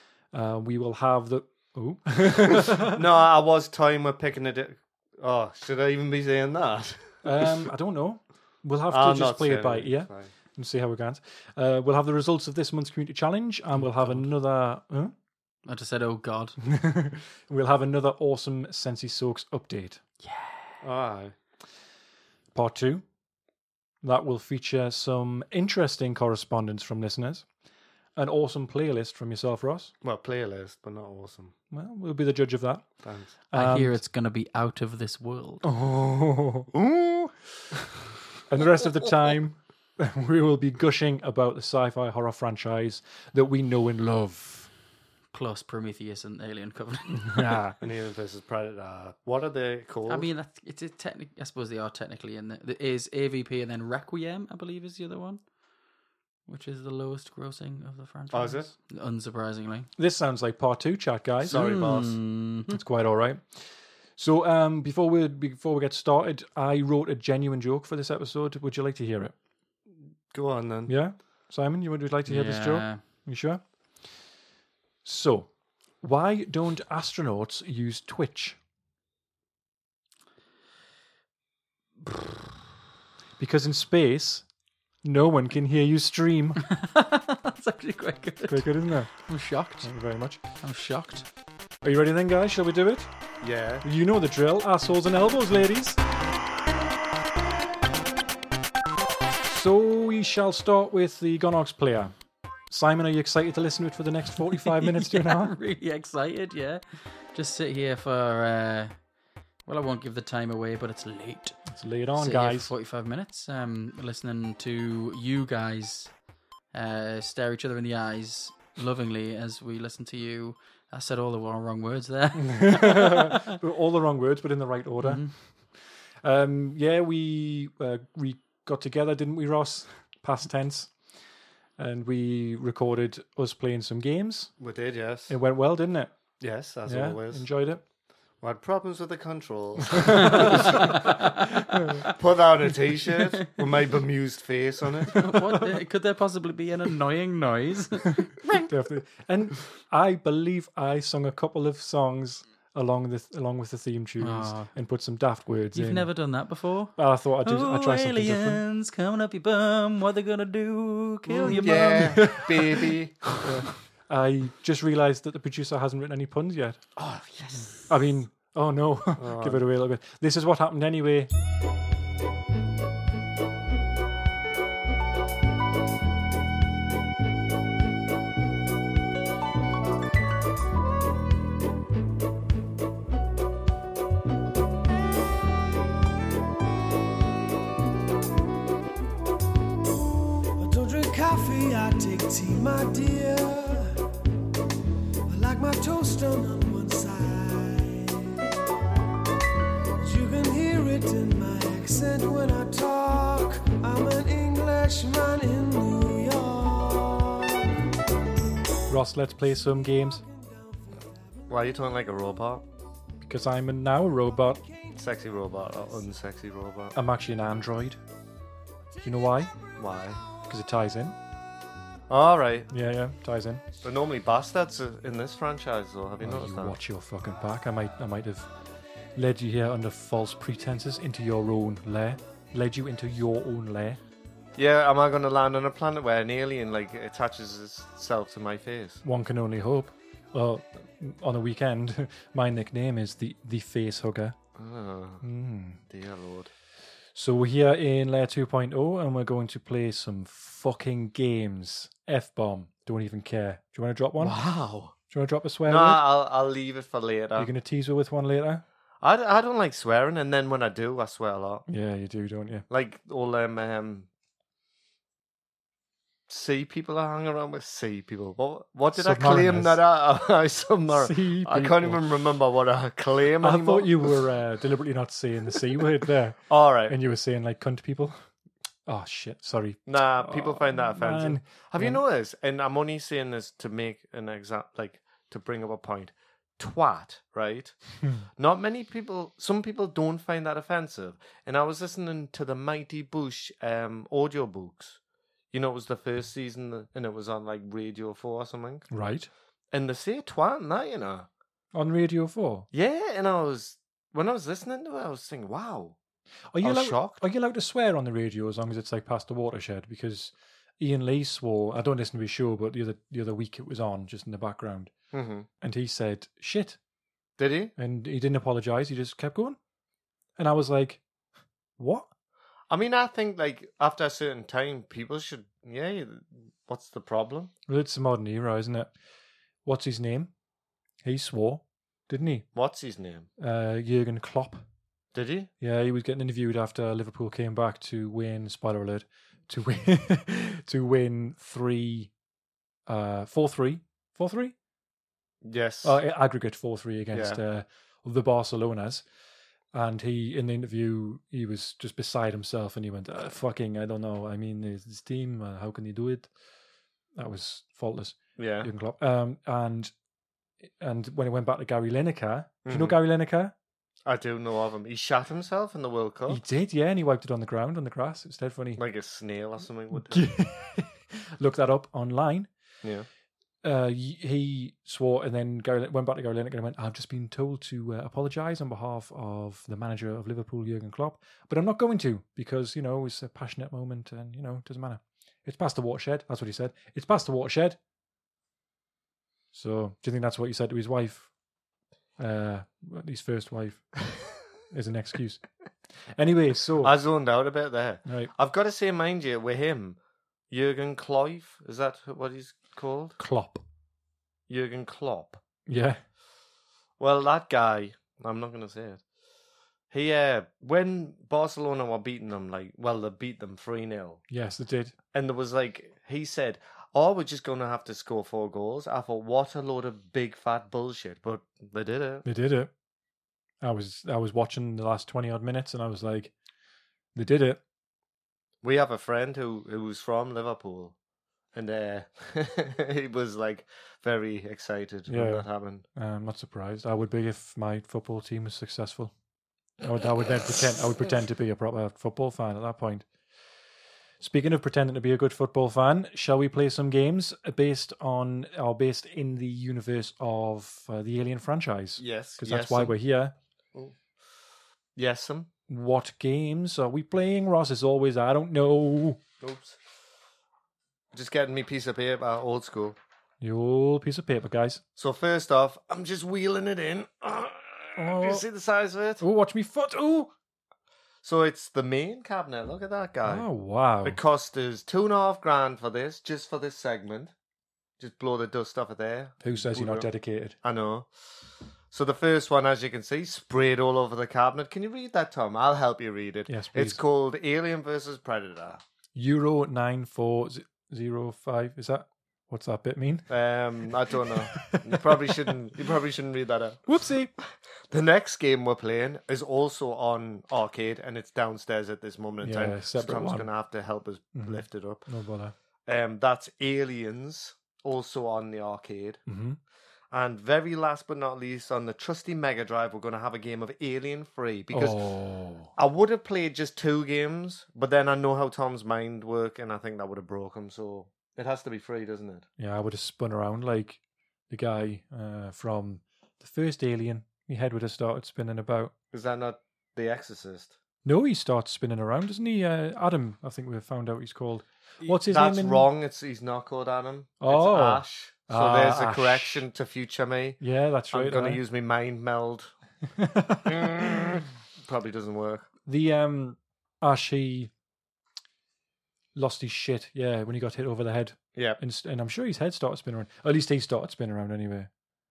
Uh, we will have the. Oh. No, I was toying with picking a. Di- oh, should I even be saying that? um, I don't know. We'll have to I'll just not play say it by anything, ear. it's fine. and see how we go. Uh, we'll have the results of this month's community challenge, and we'll have another. Huh? I just said, "Oh God." We'll have another awesome Sensi Soaks update, Aye. part two. That will feature some interesting correspondence from listeners, an awesome playlist from yourself, Ross. Well, playlist, but not awesome. Well, we'll be the judge of that. Thanks. I Um, hear it's going to be out of this world. Oh. and the rest of the time, we will be gushing about the sci-fi horror franchise that we know and love. Plus Prometheus and Alien Covenant. Yeah. And even versus Predator. What are they called? I mean, that's, it's a technic. I suppose they are technically in there. There is AVP and then Requiem, I believe, is the other one, which is the lowest grossing of the Oh, franchise. is it? Unsurprisingly. this sounds like part two chat, guys. Sorry, boss. hmm. It's quite all right. So um, before we before we get started, I wrote a genuine joke for this episode. Would you like to hear it? Go on then. Yeah, Simon, you would you like to hear this joke? You sure? So, why don't astronauts use Twitch? Because in space, no one can hear you stream. That's actually quite good. Very good, isn't it? I'm shocked. Thank you very much. I'm shocked. Are you ready then, guys? Shall we do it? Yeah. You know the drill, assholes and elbows, ladies. So we shall start with the Gonox player. Simon, are you excited to listen to it for the next 45 minutes to an Yeah, I'm hour? really excited, yeah. Just sit here for uh, Well, I won't give the time away, but it's late. It's late on, Sit here for guys. 45 minutes um, listening to you guys uh, stare each other in the eyes lovingly as we listen to you. I said all the wa- wrong words there. Mm-hmm. All the wrong words, but in the right order. Mhm. Um, yeah, we uh, we got together, didn't we, Ross? Past tense, and we recorded us playing some games. We did, yes. It went well, didn't it? yes, as yeah, always. enjoyed it. We had problems with the controls. Put out a t shirt with my bemused face on it. what, uh, could there possibly be an annoying noise? Definitely. And I believe I sung a couple of songs along the along with the theme tunes Ah. and put some daft words You've in. never done that before. Well, I thought I'd, do, I'd try oh, something different. aliens coming up your bum. What they gonna do? Mm, Kill your mum. Yeah, baby. I just realised that the producer hasn't written any puns yet. Oh yes. I mean, oh no, give it away a little bit. This is what happened anyway. I don't drink coffee, I take tea, my dear. I like my toast done on one side. You can hear it in my accent when I talk. I'm an Englishman in New York. Ross, let's play some games Why are you talking like a robot? because I'm a now robot. Sexy robot or unsexy robot? I'm actually an android. You know why? Why? Because it ties in. All right. Yeah, yeah, ties in. They're normally bastards in this franchise, though. Have you Oh, noticed you that? watch your fucking back. I might, I might have led you here under false pretenses into your own lair. Led you into your own lair. Yeah, am I going to land on a planet where an alien like attaches itself to my face? One can only hope. Well, on a weekend, my nickname is the the face hugger. Hmm. Oh, Mm. dear lord. So we're here in Layer 2.0 and we're going to play some fucking games. F bomb. Don't even care. Do you want to drop one? Wow. Do you want to drop a swear No, word? I'll, I'll leave it for later. You're going to tease her with one later? I, d- I don't like swearing, and then when I do, I swear a lot. Yeah, you do, don't you? Like all them um, sea people I hang around with. Sea people. What, what did I claim Submariners. that I, I, submar- Sea I can't people. even remember what I claim I anymore. thought you were uh, deliberately not saying the C word there All right. and you were saying like cunt people. Oh shit, sorry. Nah, people Oh, find that offensive. man. Have you Yeah. noticed? And I'm only saying this to make an exact, like, to bring up a point. Twat, right? Hmm. Not many people. Some people don't find that offensive. And I was listening to the Mighty Bush um audiobooks. You know, it was the first season, and it was on like Radio Four or something. Right. And they say twat and that, you know. On Radio 4. Yeah, and I was when I was listening to it, I was thinking, wow. Are you I was allowed, shocked. Are you allowed to swear on the radio as long as it's like past the watershed? Because Ian Lee swore. I don't listen to his show, but the other the other week it was on just in the background, hmm and he said shit, Did he? and he didn't apologize. He just kept going, and I was like, what? I mean, I think like after a certain time, people should. Yeah, what's the problem? Well, it's the modern era, isn't it? What's his name? He swore, didn't he? What's his name? Uh, Jurgen Klopp. Did he? Yeah, he was getting interviewed after Liverpool came back to win. Spoiler alert! To win, to win three, uh, four three, four three. Yes. uh, a- aggregate 4 3 against uh, the Barcelonas. And he, in the interview, he was just beside himself and he went, uh, fucking, I don't know. I mean, it's this team, uh, how can he do it? That was faultless. yeah. Jurgen Klopp. Um, and and when it went back to Gary Lineker, do you know Mhm. Gary Lineker? I do know of him. He shot himself in the World Cup He did, yeah, and he wiped it on the ground, on the grass. It was dead funny. like a snail or something. Would Look that up online. yeah. uh, y- he swore and then Gary, Lin- went back to Gary Lineker and went, I've just been told to uh, apologise on behalf of the manager of Liverpool, Jurgen Klopp, but I'm not going to because, you know, it's a passionate moment and, you know, it doesn't matter. It's past the watershed. That's what he said. It's past the watershed. So, do you think that's what he said to his wife? Uh, his first wife is an excuse. Anyway, so. I zoned out a bit there. right. I've got to say, mind you, with him, Jurgen Cruyff is that what he's called? Klopp. Jurgen Klopp. Yeah. Well, that guy. I'm not going to say it. He uh, when Barcelona were beating them, like well, they beat them three 0 Yes, they did. and there was like he said, "Oh, we're just going to have to score four goals." I thought, what a load of big fat bullshit, but they did it. They did it. I was I was watching the last twenty odd minutes, and I was like, they did it. We have a friend who who's from Liverpool, and uh, he was like very excited Yeah. when that happened. Uh, I'm not surprised. I would be if my football team was successful. I would, I would then pretend. I would pretend to be a proper football fan at that point. Speaking of pretending to be a good football fan, shall we play some games based on or based in the universe of uh, the Alien franchise? Yes, Because that's why we're here. yes, some What games are we playing? Ross, as always, I don't know. oops. Just getting me piece of paper, old school. The old piece of paper, guys. So first off, I'm just wheeling it in. Do Oh. you see the size of it? Oh, watch me foot. Oh, So it's the main cabinet. Look at that guy. oh wow. It cost us two and a half grand for this, just for this segment. Just blow the dust off of there. Who says you're not dedicated? I know. So the first one, as you can see, sprayed all over the cabinet. Can you read that, Tom? I'll help you read it. Yes, It's please. called Alien versus Predator. Euro nine four zero five. Is that what's that bit mean? Um, I don't know. you probably shouldn't. You probably shouldn't read that out. Whoopsie. The next game we're playing is also on arcade, and it's downstairs at this moment in Yeah, time. So separate Tom's one. gonna have to help us Mhm. lift it up. No bother. Um, that's Aliens, also on the arcade. hmm And very last but not least, on the trusty Mega Drive, we're going to have a game of Alien Free because oh, I would have played just two games, but then I know how Tom's mind work, and I think that would have broke him. So it has to be free, doesn't it? yeah. I would have spun around like the guy uh, from the first Alien. My head would have started spinning about. Is that not The Exorcist? No, he starts spinning around, doesn't he? Uh, Adam, I think we found out he's called. What's his That's name? in- wrong. It's he's not called Adam. Oh. it's Ash. So Ah, there's a Ash. correction to future me. Yeah, that's right. I'm going aye. to use my mind meld. Probably doesn't work. the um, Ash he lost his shit. Yeah, when he got hit over the head. Yeah. and, s- and I'm sure his head started spinning around. At least he started spinning around anyway.